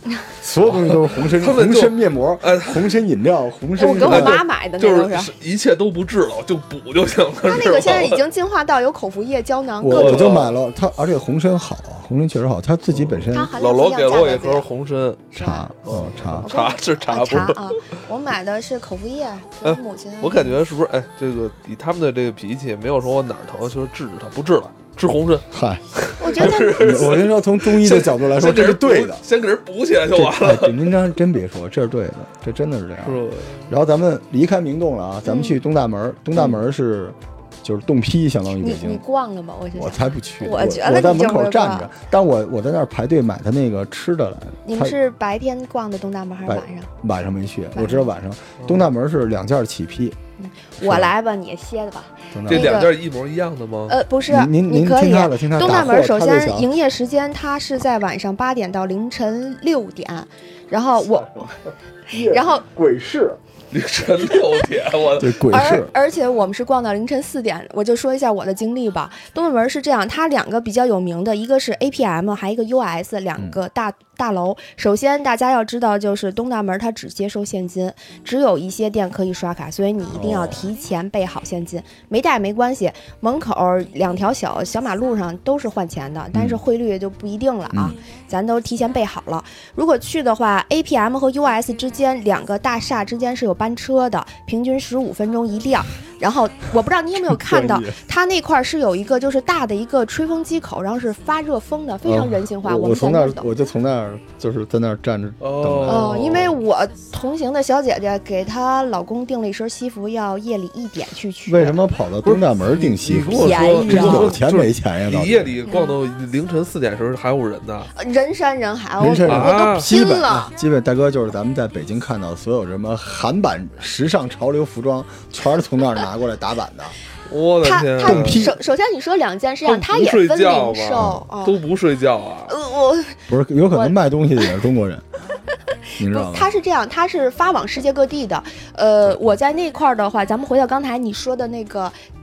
所有东西都是红参，他们红就参面膜哎、红参饮料、红参哎我什给么我的。妈买的那就都是是。是一切都不治了，就补就行了。它那个现在 已是吧经进化到有口服液、胶囊各我种我就买了它，而且红参好，啊红参确实好，它自己本身它含老量罗不一给样，了价我格一不一盒样红参茶，哦茶我，茶是茶，啊不茶是。啊，我买的是口服 液，给我母亲。啊我感觉是不是？哎，这个以他们的这个脾气，没有说我哪儿疼，就是治治它，不治了，吃红参。嗨，我觉得我跟你说，从中医的角度来说，先给这人是对的补，。先给人补起来就这完了。哎，您章真别说，这是对的，这真的是这样。是吧然后咱们离开明洞了啊，咱们嗯去东大门儿。东大门儿是就是洞批，相当于你 北你京。逛了吗？我是 我想才不去呢，我我觉得我在你门就口会站逛着，但我我在那儿排队买他那个吃的你来。们他是白天逛的东大门还是白晚上？晚上没去，上我知道晚上东大门是两件儿起批。是我吧来吧，你歇着吧。东大 这门那个两件一模一样的吗？呃，不是，哦您您你您可以听。他的，听他东打大货门首他就先想营业时间它是在晚上八点到凌晨六点，然后 我，然后鬼市，凌晨六点，我对鬼市而，而且我们是逛到凌晨四点，我就说一下我的经历吧。东大门是这样，它两个比较有名的，一个是 APM，还有一个 US，两嗯个大、大楼。首先大家要知道，就是东大门它只接收现金，只有一些店可以刷卡，所以你一定要哦提前备好现金，没带没关系。门口两条小小马路上都是换钱的，嗯但是汇率就不一定了啊，咱都提前备好了。如果去的话，APM 和 US 之间两个大厦之间是有班车的，平均十五分钟一辆。然后我不知道你有没有看 到专业，它那块儿是有一个就是大的一个吹风机口，然后是发热风的，非常嗯人性化。我们从在那那儿儿等。我就从那儿就是在那儿站着等着。哦嗯，因为我同行的小姐姐给她老公订了一身西服，要夜里一点去取。为什？么跑到东大门订西你跟我服？便宜说，啊你这跟我有说钱没钱呀？到你底夜里逛到凌晨四点的时候还有人呢，人山人海，我您这啊我都基拼本了。基本大哥就是咱们在北京看到的所有什么韩版时尚潮流服装，全是从那儿拿过来打 版的。我的她天啊，她动批首首先你说两件事都情，不她也睡分觉零售吧。嗯都不睡觉啊，呃，我不是，有可能卖东西的也是中国人， 你知道不，吗？它是这样，它是发往世界各地的。呃，我在那块儿的话，咱们回到刚才你说的那个。